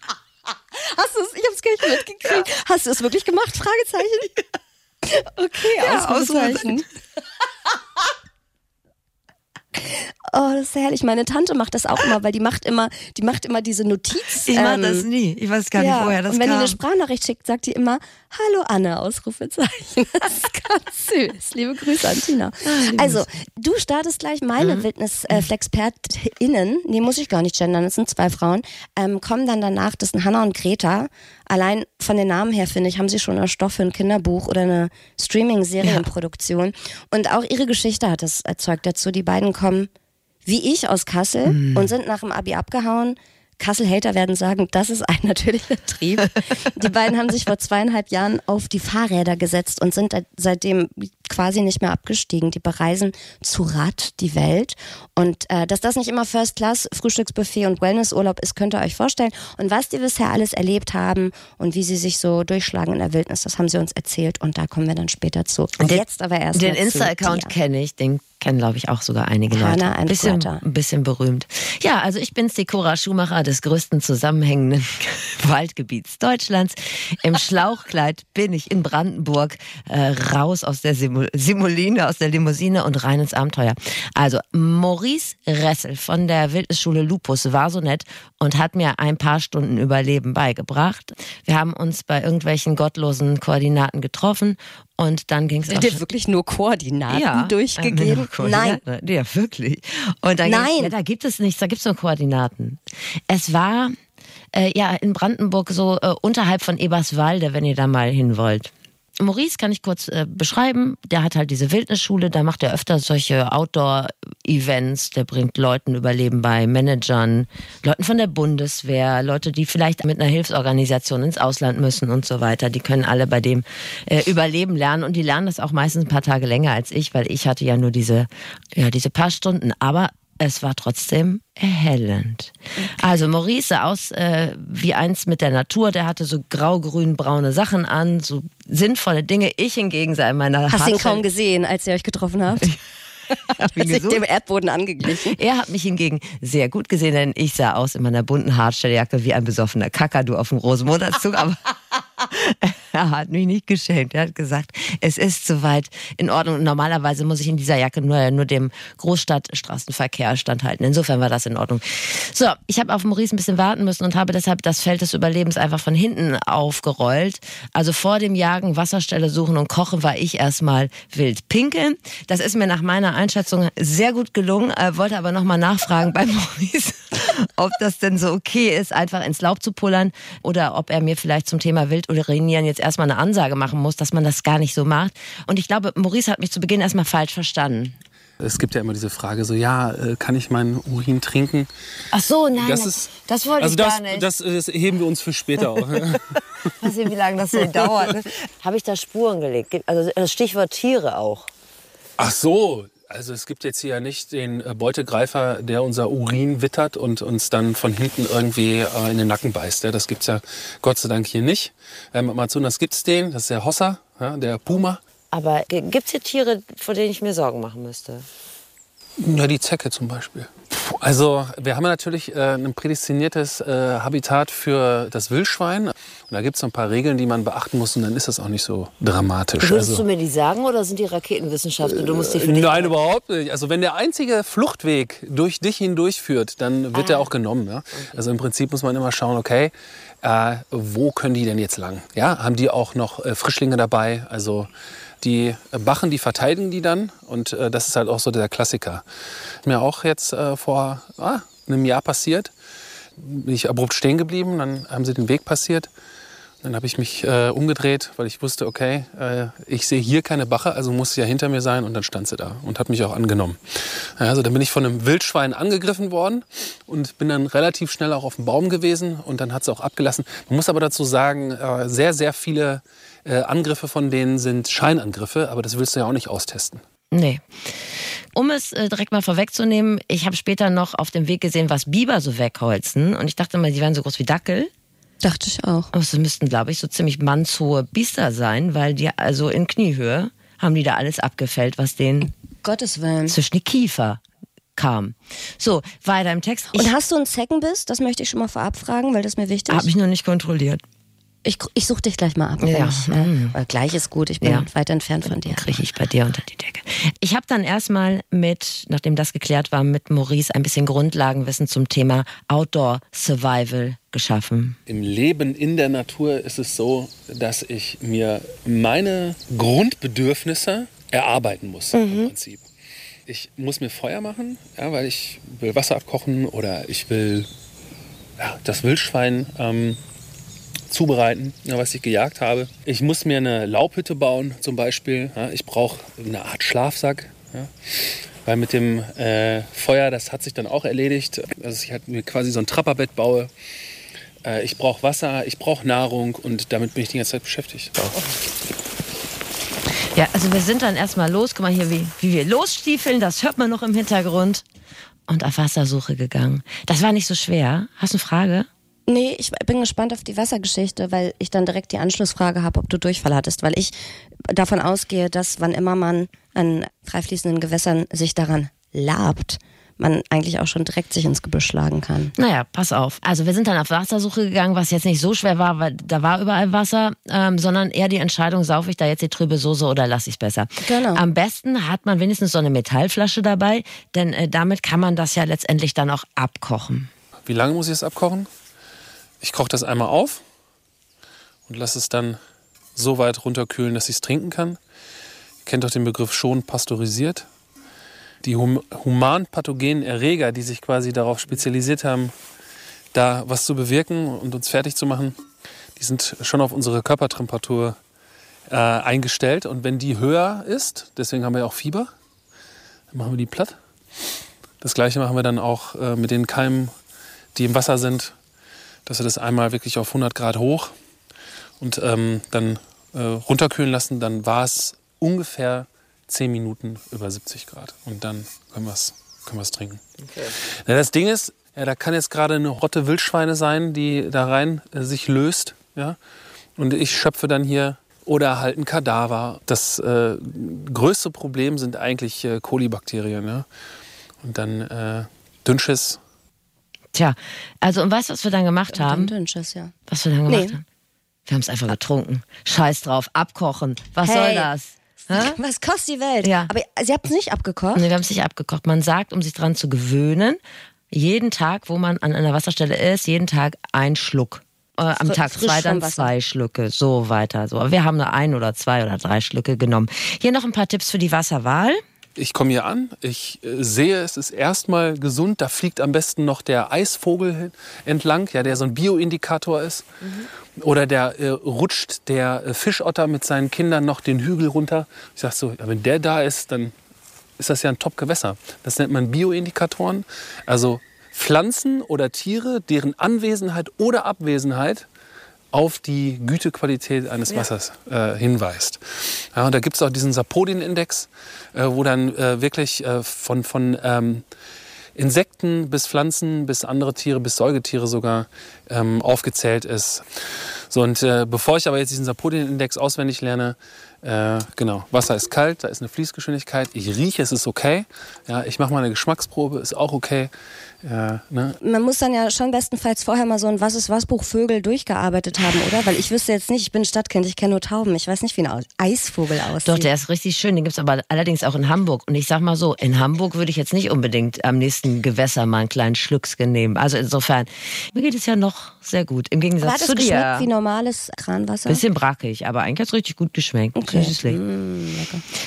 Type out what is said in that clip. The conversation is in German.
Hast du es? Ich habe es gar nicht mitgekriegt. Ja. Hast du es wirklich gemacht? Fragezeichen. Okay, ja, Ausrufezeichen. Oh, das ist herrlich. Meine Tante macht das auch immer, weil die macht immer, die macht immer diese Notiz. Ich ähm, das nie. Ich weiß gar nicht, ja. woher das Und wenn kam. die eine Sprachnachricht schickt, sagt die immer, Hallo Anne, Ausrufezeichen. Das ist ganz süß. Liebe Grüße an Tina. Ah, also, du startest gleich meine mhm. Wildnis-FlexpertInnen. Nee, muss ich gar nicht gendern, das sind zwei Frauen. Ähm, kommen dann danach, das sind Hannah und Greta. Allein von den Namen her, finde ich, haben sie schon einen Stoff für ein Kinderbuch oder eine Streaming-Serienproduktion. Ja. Und auch ihre Geschichte hat es erzeugt dazu. Die beiden kommen wie ich aus Kassel mhm. und sind nach dem Abi abgehauen. Kassel-Hater werden sagen, das ist ein natürlicher Trieb. Die beiden haben sich vor zweieinhalb Jahren auf die Fahrräder gesetzt und sind seitdem quasi nicht mehr abgestiegen. Die bereisen zu Rad die Welt. Und äh, dass das nicht immer First Class, Frühstücksbuffet und Wellnessurlaub ist, könnt ihr euch vorstellen. Und was die bisher alles erlebt haben und wie sie sich so durchschlagen in der Wildnis, das haben sie uns erzählt und da kommen wir dann später zu. Und den, jetzt aber erst Den Insta-Account kenne ich, den kennen, glaube ich, auch sogar einige Leute. Ein bisschen, ein bisschen berühmt. Ja, also ich bin Sikora Schumacher des größten zusammenhängenden Waldgebiets Deutschlands. Im Schlauchkleid bin ich in Brandenburg äh, raus aus der Simul Simuline, aus der Limousine und rein ins Abenteuer. Also Maurice Ressel von der Wildnisschule Lupus war so nett und hat mir ein paar Stunden Überleben beigebracht. Wir haben uns bei irgendwelchen gottlosen Koordinaten getroffen und dann ging es auch. Dir wirklich nur Koordinaten ja, durchgegeben? Koordinaten. Nein. Ja, wirklich. Und dann Nein. Ja, da gibt es nichts, da gibt es nur Koordinaten. Es war äh, ja in Brandenburg so äh, unterhalb von Eberswalde, wenn ihr da mal hin wollt. Maurice kann ich kurz äh, beschreiben. Der hat halt diese Wildnisschule, da macht er öfter solche Outdoor-Events. Der bringt Leuten Überleben bei, Managern, Leuten von der Bundeswehr, Leute, die vielleicht mit einer Hilfsorganisation ins Ausland müssen und so weiter. Die können alle bei dem äh, Überleben lernen und die lernen das auch meistens ein paar Tage länger als ich, weil ich hatte ja nur diese, ja, diese paar Stunden. Aber es war trotzdem erhellend. Okay. Also Maurice sah aus äh, wie eins mit der Natur. Der hatte so grau-grün-braune Sachen an, so sinnvolle Dinge. Ich hingegen sah in meiner Hast du ihn kaum gesehen, als ihr euch getroffen habt? Hat sich dem Erdboden angeglichen. Er hat mich hingegen sehr gut gesehen, denn ich sah aus in meiner bunten Hartstelljacke wie ein besoffener Kakadu auf dem Rosenmontagszug. Aber er hat mich nicht geschämt. Er hat gesagt, es ist soweit in Ordnung. normalerweise muss ich in dieser Jacke nur, nur dem Großstadtstraßenverkehr standhalten. Insofern war das in Ordnung. So, ich habe auf Maurice ein bisschen warten müssen und habe deshalb das Feld des Überlebens einfach von hinten aufgerollt. Also vor dem Jagen, Wasserstelle suchen und kochen war ich erstmal wild pinkeln. Das ist mir nach meiner Einschätzung sehr gut gelungen. Äh, wollte aber nochmal nachfragen bei Maurice, ob das denn so okay ist, einfach ins Laub zu pullern oder ob er mir vielleicht zum Thema Wild urinieren jetzt erstmal eine Ansage machen muss, dass man das gar nicht so macht. Und ich glaube, Maurice hat mich zu Beginn erstmal falsch verstanden. Es gibt ja immer diese Frage so, ja, äh, kann ich meinen Urin trinken? Ach so, nein, das, ist, das wollte also ich das, gar nicht. Das, das, heben wir uns für später auf. Weiß nicht, wie lange das so dauert. Ne? Habe ich da Spuren gelegt? Also das Stichwort Tiere auch. Ach so, also es gibt jetzt hier nicht den äh, Beutegreifer, der unser Urin wittert und uns dann von hinten irgendwie äh, in den Nacken beißt. Das gibt es ja Gott sei Dank hier nicht. Ähm, Amazonas es den, das ist der Hossa, der Puma. Aber gibt es hier Tiere, vor denen ich mir Sorgen machen müsste? Ja, die Zecke zum Beispiel. Also wir haben natürlich äh, ein prädestiniertes äh, Habitat für das Wildschwein. Und da gibt es ein paar Regeln, die man beachten muss und dann ist das auch nicht so dramatisch. Würdest also, du mir die sagen oder sind die Raketenwissenschaften? Du musst die für dich Nein, überhaupt nicht. Also wenn der einzige Fluchtweg durch dich hindurch führt, dann wird ah. der auch genommen. Ja? Also im Prinzip muss man immer schauen, okay, äh, wo können die denn jetzt lang? Ja, haben die auch noch äh, Frischlinge dabei? Also die Bachen, die verteidigen die dann und äh, das ist halt auch so der Klassiker. Mir auch jetzt äh, vor ah, einem Jahr passiert, bin ich abrupt stehen geblieben, dann haben sie den Weg passiert. Dann habe ich mich äh, umgedreht, weil ich wusste, okay, äh, ich sehe hier keine Bache, also muss sie ja hinter mir sein. Und dann stand sie da und hat mich auch angenommen. Also dann bin ich von einem Wildschwein angegriffen worden und bin dann relativ schnell auch auf dem Baum gewesen. Und dann hat sie auch abgelassen. Man muss aber dazu sagen, äh, sehr, sehr viele äh, Angriffe von denen sind Scheinangriffe. Aber das willst du ja auch nicht austesten. Nee. Um es äh, direkt mal vorwegzunehmen, ich habe später noch auf dem Weg gesehen, was Biber so wegholzen. Und ich dachte mal, die wären so groß wie Dackel. Dachte ich auch. Aber es müssten, glaube ich, so ziemlich mannshohe Biester sein, weil die also in Kniehöhe haben die da alles abgefällt, was denen Gottes Willen. zwischen die Kiefer kam. So, weiter im Text. Ich Und hast du einen Zeckenbiss? Das möchte ich schon mal vorab fragen, weil das mir wichtig habe ist. mich noch nicht kontrolliert. Ich, ich suche dich gleich mal ab. Ja. Ich, äh, weil gleich ist gut, ich bin Ja. weit entfernt von dir. kriege ich bei dir unter die Decke. Ich habe dann erstmal mit, nachdem das geklärt war, mit Maurice ein bisschen Grundlagenwissen zum Thema Outdoor Survival geschaffen. Im Leben in der Natur ist es so, dass ich mir meine Grundbedürfnisse erarbeiten muss im Prinzip. Ich muss mir Feuer machen, ja, weil ich will Wasser abkochen oder ich will ja, das Wildschwein ähm, zubereiten, was ich gejagt habe. Ich muss mir eine Laubhütte bauen zum Beispiel. Ich brauche eine Art Schlafsack. Weil mit dem äh, Feuer, das hat sich dann auch erledigt. Also ich halt mir quasi so ein Trapperbett baue. Äh, ich brauche Wasser, ich brauche Nahrung und damit bin ich die ganze Zeit beschäftigt. Ja, also wir sind dann erstmal los. Guck mal hier, wie, wie wir losstiefeln, das hört man noch im Hintergrund. Und auf Wassersuche gegangen. Das war nicht so schwer. Hast du eine Frage? Nee, ich bin gespannt auf die Wassergeschichte, weil ich dann direkt die Anschlussfrage habe, ob du Durchfall hattest, weil ich davon ausgehe, dass wann immer man an freifließenden Gewässern sich daran labt, man eigentlich auch schon direkt sich ins Gebüsch schlagen kann. Naja, pass auf. Also wir sind dann auf Wassersuche gegangen, was jetzt nicht so schwer war, weil da war überall Wasser, ähm, sondern eher die Entscheidung, saufe ich da jetzt die trübe Soße oder lasse ich es besser. Genau. Am besten hat man wenigstens so eine Metallflasche dabei, denn äh, damit kann man das ja letztendlich dann auch abkochen. Wie lange muss ich es abkochen? Ich koche das einmal auf und lasse es dann so weit runterkühlen, dass ich es trinken kann. Ihr kennt doch den Begriff schon pasteurisiert. Die hum human-pathogenen Erreger, die sich quasi darauf spezialisiert haben, da was zu bewirken und uns fertig zu machen, die sind schon auf unsere Körpertemperatur äh, eingestellt. Und wenn die höher ist, deswegen haben wir auch Fieber, dann machen wir die platt. Das gleiche machen wir dann auch äh, mit den Keimen, die im Wasser sind, dass wir das einmal wirklich auf 100 Grad hoch und ähm, dann äh, runterkühlen lassen. Dann war es ungefähr 10 Minuten über 70 Grad und dann können wir es können wir's trinken. Ja, das Ding ist, ja, da kann jetzt gerade eine Rotte Wildschweine sein, die da rein äh, sich löst. Ja? Und ich schöpfe dann hier oder halt ein Kadaver. Das äh, größte Problem sind eigentlich äh, Kolibakterien. Ja? Und dann äh, Dünnschiss. Tja, also und weißt du, was wir dann gemacht haben? Dünnschiss, ja. Was wir dann gemacht Nee. haben? Wir haben es einfach getrunken. Scheiß drauf, abkochen. Was Hey. soll das? Hä? Was kostet die Welt? Ja. Aber sie habt es nicht abgekocht? Nee, wir haben es nicht abgekocht. Man sagt, um sich dran zu gewöhnen, jeden Tag, wo man an einer Wasserstelle ist, jeden Tag ein Schluck. Äh, am Tag zwei dann zwei Schlücke, so weiter. So. Aber wir haben nur ein oder zwei oder drei Schlücke genommen. Hier noch ein paar Tipps für die Wasserwahl. Ich komme hier an, ich äh, sehe, es ist erstmal gesund. Da fliegt am besten noch der Eisvogel entlang, ja, der so ein Bioindikator ist. Oder der äh, rutscht der äh, Fischotter mit seinen Kindern noch den Hügel runter. Ich sage so, ja, wenn der da ist, dann ist das ja ein Top-Gewässer. Das nennt man Bioindikatoren. Also Pflanzen oder Tiere, deren Anwesenheit oder Abwesenheit auf die Gütequalität eines Wassers äh, hinweist. Ja, und da gibt es auch diesen Sapodin-Index, äh, wo dann äh, wirklich äh, von, von ähm, Insekten bis Pflanzen bis andere Tiere, bis Säugetiere sogar ähm, aufgezählt ist. So, und äh, bevor ich aber jetzt diesen Sapodin-Index auswendig lerne, äh, genau, Wasser ist kalt, da ist eine Fließgeschwindigkeit, ich rieche, es ist okay. Ja, ich mache mal eine Geschmacksprobe, ist auch okay. Ja, ne? Man muss dann ja schon bestenfalls vorher mal so ein Was ist was Buch Vögel durchgearbeitet haben, oder? Weil ich wüsste jetzt nicht, ich bin Stadtkind, ich kenne nur Tauben. Ich weiß nicht, wie ein Eisvogel aussieht. Doch, der ist richtig schön. Den gibt's aber allerdings auch in Hamburg. Und ich sag mal so, in Hamburg würde ich jetzt nicht unbedingt am nächsten Gewässer mal einen kleinen Schlückschen nehmen. Also insofern, mir geht es ja noch sehr gut. Im Aber Gegensatz hat es zu geschmeckt wie dir. normales Kranwasser? Bisschen brackig, aber eigentlich hat's richtig gut geschmeckt. Okay. Süßlich. Mm.